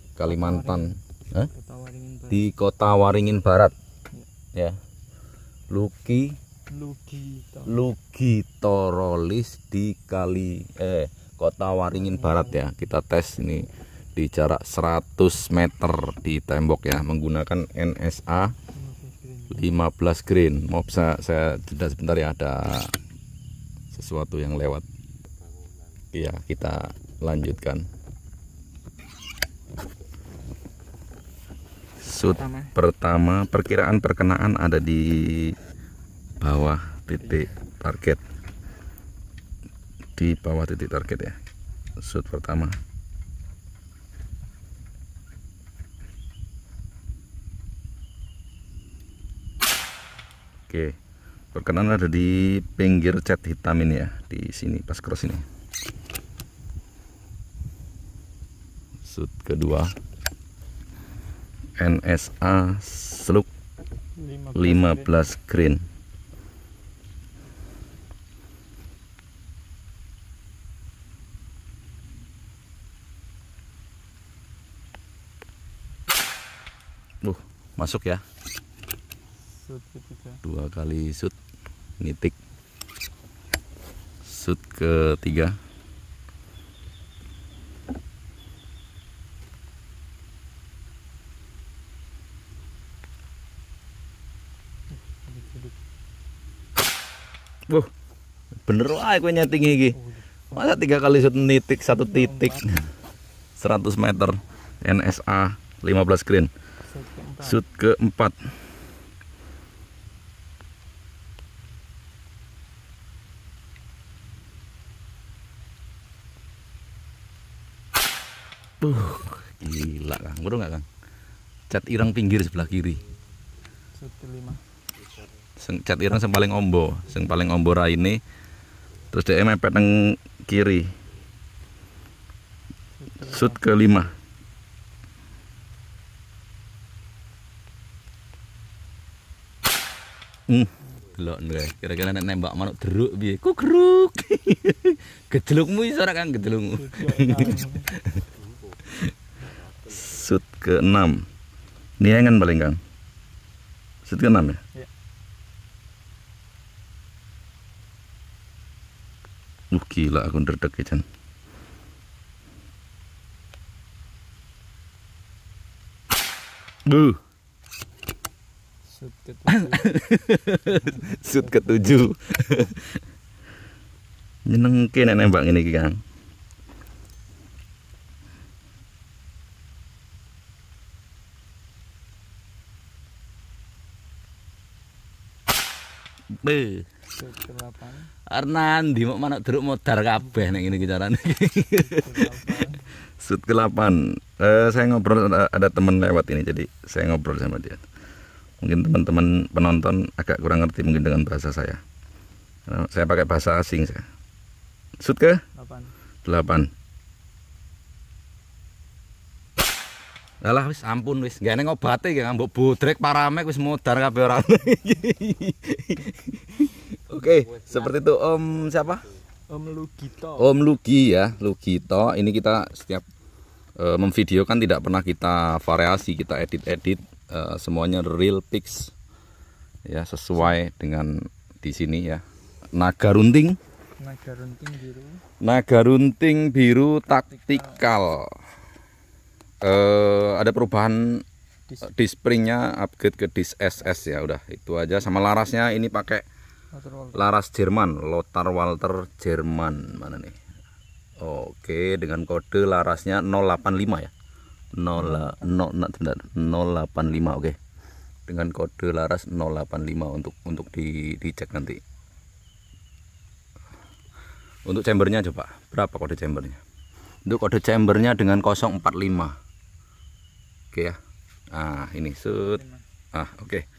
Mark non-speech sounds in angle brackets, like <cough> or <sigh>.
Kalimantan. Kota Waringin Barat. Di Kota Waringin Barat. Ya. Luki Lugi toh. Lugi Torolis di Kali eh Kota Waringin Barat ya. Kita tes ini di jarak 100 meter di tembok ya menggunakan NSA 15 green. Mau saya, saya jeda sebentar ya ada sesuatu yang lewat. Iya, kita lanjutkan. Sud Pertama. pertama perkiraan perkenaan ada di bawah titik target. Di bawah titik target ya. Sud pertama. Oke. Perkenalan ada di pinggir cat hitam ini ya, di sini pas cross ini. Sud kedua. NSA Sluk 15 15 green. Uh, masuk ya. Sud ketiga. dua kali shoot nitik shoot ketiga. Wuh, bener wae kowe nyeting iki masa tiga kali shoot nitik satu titik <laughs> 100 meter NSA 15 green Sud keempat. Shoot keempat Uh, gila Kang. Bro nggak Kang? Cat ireng pinggir sebelah kiri. Sing cat ireng sing paling ombo, sing paling ombo raine. Terus dia mepet nang kiri. Sud kelima. Hmm. Delok ndre, kira-kira nek nembak manuk deruk piye? Kukruk. <laughs> Gejlukmu iso ora Kang gejlukmu. <laughs> Shoot ke-6. Niangan paling Kang. Shoot ke-6 ya? Iya. Uh gila aku ndredeg ya, Jan. Buh, Sud ketujuh. <laughs> shoot ketujuh. <laughs> Nyenengke nek nembak ngene iki, Kang. Sud kedelapan. Arnandi mau mana deruk modar kabeh nek ngene iki carane. Kedelapan. <laughs> Sud ke-8 Eh, Saya ngobrol ada, ada teman lewat ini Jadi saya ngobrol sama dia Mungkin teman-teman penonton agak kurang ngerti mungkin dengan bahasa saya Karena Saya pakai bahasa asing saya Sud ke Delapan. 8 Alah wis ampun wis gak neng obate gak mbok bodrek paramek wis modar kabeh orang <laughs> Oke seperti itu Om siapa? Om Lugito. Om Lugi ya, Lugito. Ini kita setiap eh, memvideokan tidak pernah kita variasi, kita edit-edit eh, semuanya real pics. Ya, sesuai dengan di sini ya. Naga runting, Naga runting biru. naga runting biru taktikal. Eh, ada perubahan di springnya upgrade ke dis SS ya udah itu aja sama larasnya ini pakai. Laras Jerman, Lothar Walter Jerman mana nih? Oke, dengan kode larasnya 085 ya. 0 no, no, bentar, 085 oke. Dengan kode laras 085 untuk untuk di dicek nanti. Untuk chambernya coba, berapa kode chambernya? Untuk kode chambernya dengan 045. Oke ya. Ah, ini sud. Ah, oke.